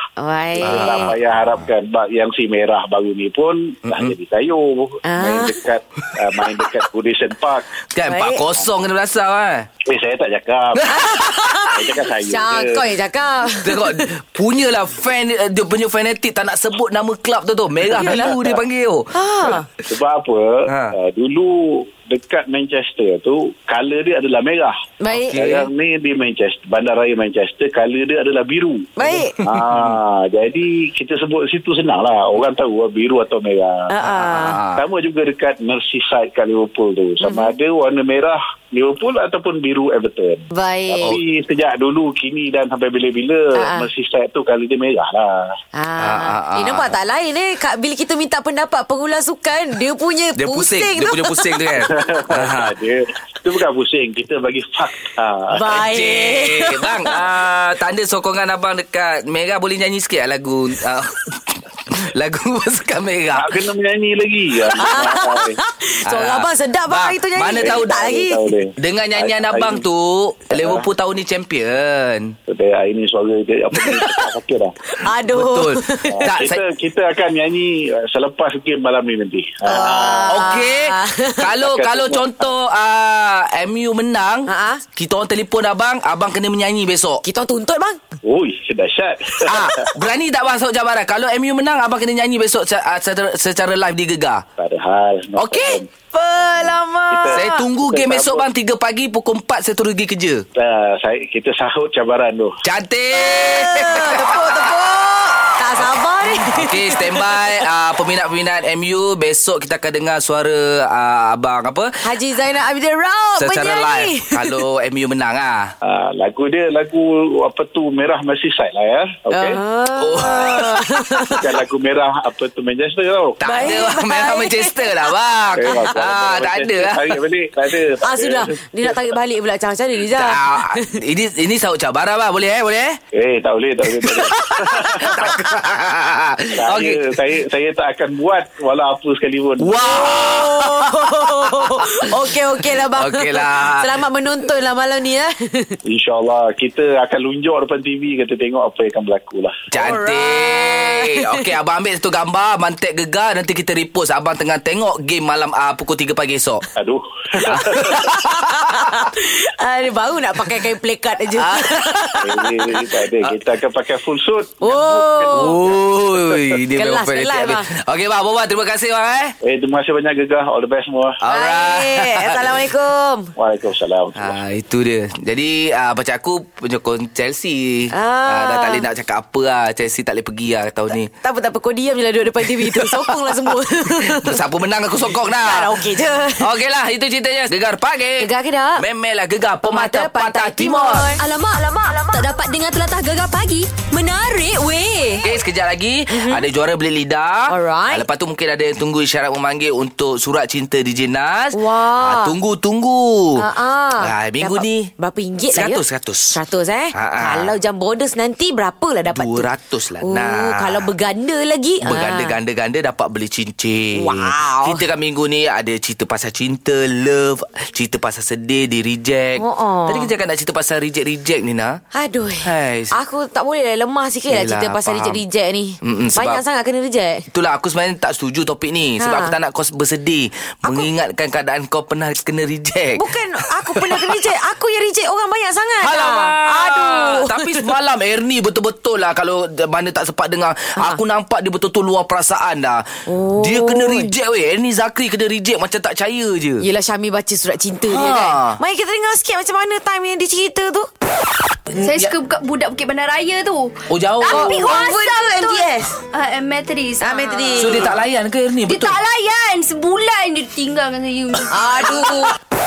Eh. Tak Baik. payah harapkan Bak yang si merah baru ni pun mm-hmm. dah jadi sayur. Ah. Main dekat uh, main dekat Goodison Park. Kan Baik. 4-0 kena belasah kan? Eh saya tak cakap. saya cakap saya. je. Cakap yang cakap. Tengok punyalah fan eh, dia punya fanatik tak nak sebut nama klub tu tu. Merah biru dia panggil tu. Ha. Sebab apa? Ha. Ha. Uh, dulu dekat Manchester tu, colour dia adalah merah. Baik. Okey. Sekarang ni di Manchester, bandaraya Manchester, colour dia adalah biru. Baik. Ah, jadi kita sebut situ senang lah. Orang tahu lah biru atau merah. Ha. Ah. Sama juga dekat Merseyside kat Liverpool tu. Mhm. Sama ada warna merah Liverpool ataupun biru Everton. Baik. Tapi sejak dulu, kini dan sampai bila-bila, Ah, ah. Merseyside tu colour dia merah lah. Ah, ah, Ah, eh, ah, nampak tak lain eh Kak, Bila kita minta pendapat pengulas sukan Dia punya Dia pusing, pusing, dia tu punya pusing tu kan. Ah. dia, itu bukan pusing. Kita bagi fakta. Baik Cik, bang, ah, tanda sokongan abang dekat Merah boleh nyanyi sikit lah lagu ah, lagu pasukan Merah. Tak kena menyanyi lagi. Alamak. Seorang abang sedap bang hari tu nyanyi Ah. Mana tahu tak lagi tahu dia. Dengan nyanyian Hari- hari abang ni. tu Liverpool tahun ni champion Tapi hari ni suara dia apa ni tak sakit dah. Aduh Betul Ah, Tak kita, saya, kita akan nyanyi ah, selepas game malam ni nanti. Ah, Okey Kalau Takkan kalau semua. contoh uh, MU menang Ha-ha. Kita orang telefon abang Abang kena menyanyi besok Kita orang tuntut bang Oi, dahsyat. Ah, berani tak bang Saud Jabaran? Kalau MU menang abang kena nyanyi besok se- ah, secara, secara live di Gegar. tak ada hal. No Okey. Pelama Kita- Saya tunggu kita game sambut. esok bang 3 pagi pukul 4 saya terus pergi kerja. problem. Ah, saya, kita sahut cabaran tu. Cantik. Tepuk tepuk Tak tak sabar ni. Okay, stand by uh, peminat-peminat MU. Besok kita akan dengar suara uh, abang apa? Haji Zainal Abidin Raub Secara live. penyanyi. Kalau MU menang ah. Ah, lagu dia lagu apa tu merah masih side lah ya. Okey. Oh, Ah. Bukan lagu merah apa tu Manchester tau. Tak Baik, ada bang. Memang baik. Manchester lah bang. Eh, kalau ah, tak Manchester ada lah. Tarik balik, tak ada. tak Ah ada. sudah Dia nak tarik balik pula Macam mana Liza Ah, ini ini saut cabar bang. Boleh eh? Boleh eh? Eh, tak boleh, tak boleh. Tak boleh. saya, Okey. saya, saya tak akan buat walau apa sekalipun. Wow. Oh Okey okey lah bang Okey lah. Selamat menonton lah malam ni eh. InsyaAllah kita akan lunjuk depan TV kita tengok apa yang akan berlaku lah. Cantik. Okey, abang ambil satu gambar mantek gegar nanti kita repost abang tengah tengok game malam uh, pukul 3 pagi esok. Aduh. Eh, Ah, Dia baru nak pakai kain plekat je Ah. eh, eh, eh, tak ada. Kita akan pakai full suit. Oh Oi, dia memang Kelas, fanatik kelas, habis. bang. lah, Okey bang, Boba terima kasih bang eh. Eh, terima kasih banyak Gegah. All the best semua. Ah. Baik Assalamualaikum Waalaikumsalam. Ah itu dia. Jadi ah macam aku penyokong Chelsea. Ah. Ah. dah tak boleh nak cakap apa lah. Chelsea tak boleh pergi lah tahun ni. Tak apa tak apa Kau diam je lah Duduk depan TV tu Sokong lah semua Siapa menang aku sokong dah. Tak, dah okey je. Okeylah itu ceritanya. Gegar pagi. Gegar ke tak? Memelah gegar pemata, pantai, timur. Alamak, alamak, alamak. Tak dapat dengar telatah gegar pagi. Menarik weh. Okey, sekejap lagi mm-hmm. ada juara beli lidah. Mhm. Alright. Ah, Lepas tu mungkin ada yang tunggu isyarat memanggil untuk surat cinta DJ Nas. Wah. Ah, tunggu tunggu. Ha ah. Ah, minggu Dapat ni berapa ringgit lah ya? 100 100. 100 eh Ha, ha. Kalau jam bonus nanti Berapa lah dapat tu 200 lah, oh, nak. Kalau berganda lagi ah. Berganda-ganda-ganda dapat beli cincin Wow. Kita kan minggu ni ada cerita pasal cinta, love Cerita pasal sedih, di reject Oh, oh. Tadi kita kan nak cerita pasal reject-reject ni nak Aduh Hai. Aku tak boleh lah Lemah sikit lah Yelah, Cerita pasal faham. reject-reject ni Mm-mm, sebab- Banyak sangat kena reject Itulah aku sebenarnya tak setuju topik ni Sebab Ha. aku tak nak kau bersedih aku... Mengingatkan keadaan kau pernah kena reject Bukan aku pernah kena reject Aku yang reject orang banyak sangat Alamak Ah. Aduh Tapi semalam Ernie betul-betul lah Kalau mana tak sempat dengar ha. Aku nampak dia betul-betul luar perasaan dah oh. Dia kena reject weh Ernie Zakri kena reject Macam tak percaya je Yelah Syami baca surat cinta ha. dia Ha. kan Mari kita dengar sikit Macam mana time yang dia cerita tu Saya suka buka budak Bukit Bandar Raya tu. Oh jauh Tapi Oh, WhatsApp convert ke tu MTS? Ah, uh, Metris. Ah, Metris. So dia tak layan ke Ernie Dia Betul tak layan. Sebulan dia tinggalkan saya. Aduh